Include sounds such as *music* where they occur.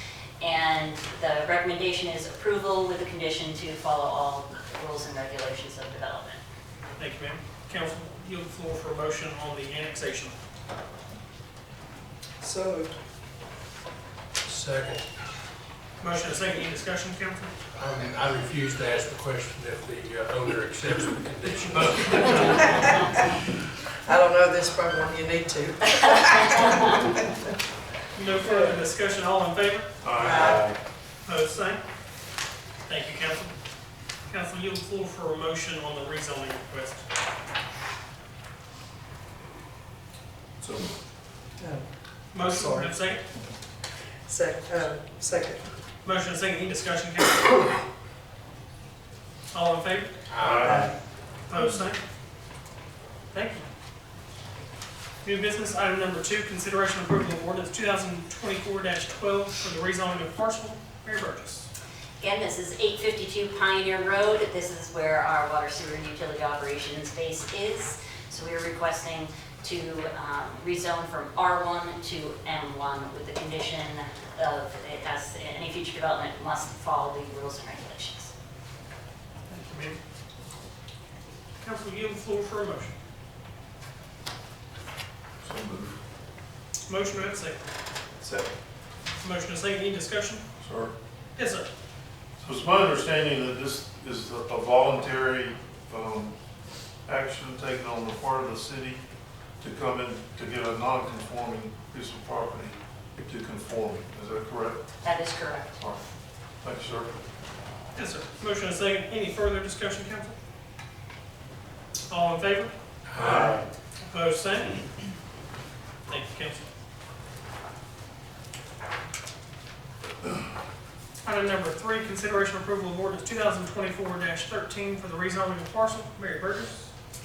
And the recommendation is approval with the condition to follow all rules and regulations of development. Thank you, ma'am. Council, yield the floor for a motion on the annexation. So moved. Second, Motion and second, any discussion, council? I mean, I refuse to ask the question if the uh, owner accepts the condition. I don't know this from one, you need to. *laughs* No further discussion, all in favor? Aye. Opposed, same. Thank you, council. Council, yield the floor for a motion on the rezoning request. Um, Motion Sorry. and second. Sec, um, second. Motion and second, any discussion, council? All in favor? Aye. Opposed, same. Thank you. New business, item number two, consideration approval of ordinance two thousand twenty-four twelve for the rezoning of parcel. Mary Burgess. Again, this is 852 Pioneer Road. This is where our water sewer and utility operations base is. So we are requesting to um, rezone from R1 to M1 with the condition of it has, any future development must follow the rules and regulations. Thank you, ma'am. Council, yield the floor for a motion. Motion, do I have a second? Second. Motion and second, any discussion? Sir. Yes, sir. So it's my understanding that this is a voluntary, um, action taken on the part of the city to come in to get a non-conforming piece of property to conform. Is that correct? That is correct. All right. Thank you, sir. Yes, sir. Motion and second, any further discussion, council? All in favor? Aye. Opposed, same. Thank you, council. Item number three, consideration approval of ordinance two thousand twenty-four thirteen for the rezoning of parcel. Mary Burgess.